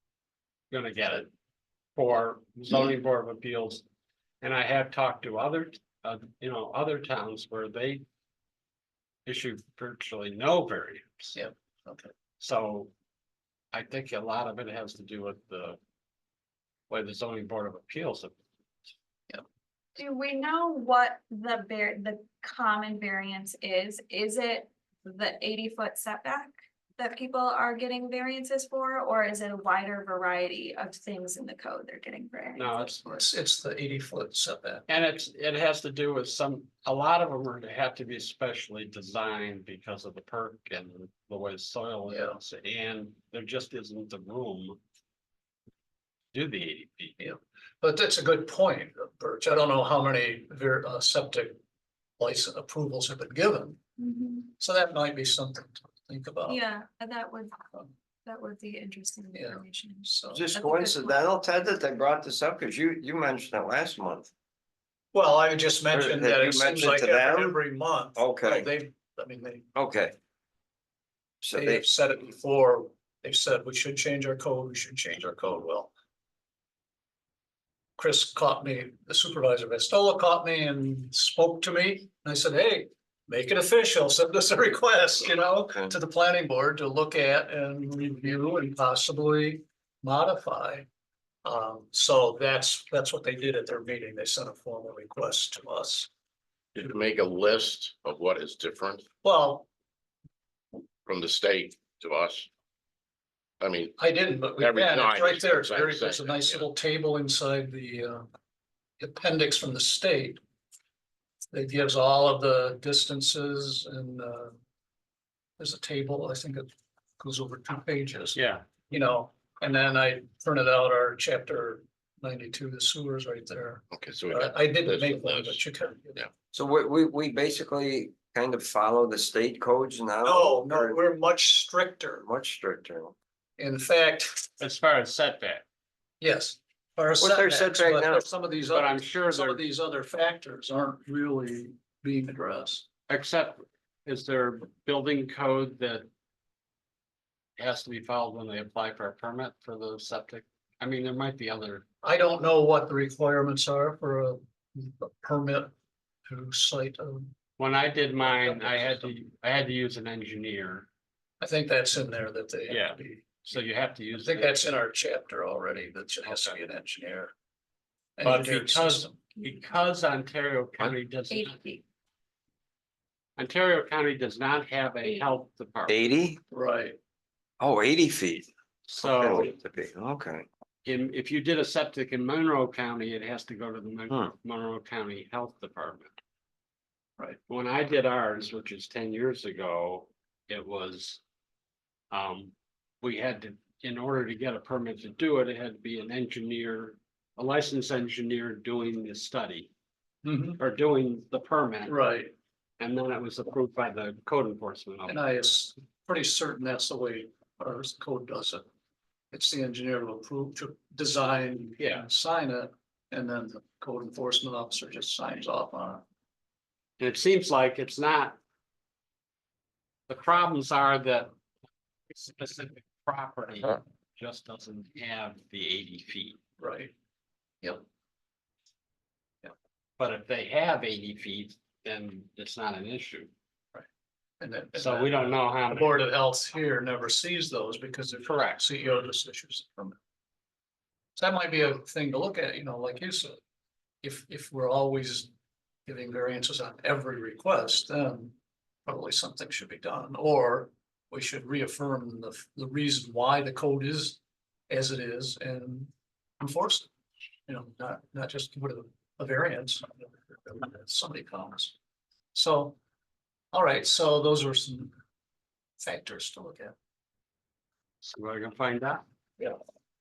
Gonna get it. For zoning board of appeals. And I have talked to other, uh, you know, other towns where they. Issue virtually no variance. Yeah, okay. So. I think a lot of it has to do with the. Way the zoning board of appeals. Do we know what the var- the common variance is? Is it the eighty foot setback? That people are getting variances for, or is it a wider variety of things in the code they're getting variance? Now, it's It's, it's the eighty foot setback. And it's, it has to do with some, a lot of them are, they have to be specially designed because of the perk and the way the soil Yeah. is, and there just isn't the room. to Do the eighty feet. But that's a good point, Birch. I don't know how many ver- uh, septic license approvals have been given. Mhm. So that might be something to think about. Yeah, and that would, that would be interesting Yeah. information. So, Just That's a good point. coincidental, Ted, that they brought this up, because you, you mentioned it last month. well, I just mentioned Have that you it seems mentioned like to them? every every month. Okay. They, I mean, they, Okay. So they they, have said it before. They've said we should change our code, we should change our code. Well. Chris caught me, the supervisor, Vestola caught me and spoke to me. And I said, hey, make it official, send us a request, you know, Okay. to the planning board to look at and review and possibly modify. Um, so that's, that's what they did at their meeting. They sent a formal request to us. Did you make a list of what is different Well, from the state to us? I mean, I didn't, but we Every can, it's time right is there, what it's I'm very, it's a saying, nice yeah. little table inside the uh. Appendix from the state. That gives all of the distances and uh. There's a table, I think it goes over two pages, Yeah, you know, and then I printed out our chapter ninety-two, the sewers right there. okay, so we Uh, got- I didn't Oh, There's make the one, list. but you can. Yeah. so we, we, we basically kind of follow the state codes now. Oh, No, no, Or we're much stricter. Much stricter. In fact, as far as setback, yes. our What's our setbacks, setback but now? Some of these but other I'm sure some there, of these other factors aren't really being addressed. except, is there building code that? Has to be followed when they apply for a permit for the septic? I mean, there might be other, I don't know what the requirements are for a a permit to site. um, when I did mine, I had to, I had to use an engineer, I think that's in there that they have Yeah. to be. so you have to I use. think an that's in our chapter already, that it has to be an engineer. But Engineered because- system. Because Ontario County does, Eighty not- feet. Ontario County does not have a health department, Eighty? Right, Oh, eighty feet. That'll so have to be- Okay, in, if you did a septic in Monroe County, it has to go to the Mon- Hmm. Monroe County Health Department. Right. When I did ours, which is ten years ago, it was. Um, we had to, in order to get a permit to do it, it had to be an engineer, a licensed engineer doing the study Mhm, or doing the permit. right. And then it was approved by the code enforcement. officer. And I is pretty certain that's the way our code does it. It's the engineer to approve, to design. Yeah. and Sign it, and then the code enforcement officer just signs off on it. And it seems like it's not. The problems are that specific property Huh. just doesn't have the eighty feet. Right. Yep. But if they have eighty feet, then it's not an issue. And then. and So then we don't know how. The many- Board of Health here never sees those because they're Correct. CEO just issues a permit. So that might be a thing to look at, you know, like you said. If, if we're always giving variances on every request, then probably something should be done, or we should reaffirm the, the reason why the code is as it is and enforce it. You know, not, not just give it a- a variance, somebody comes. So, all right, so those were some factors to look at. So we're gonna find out.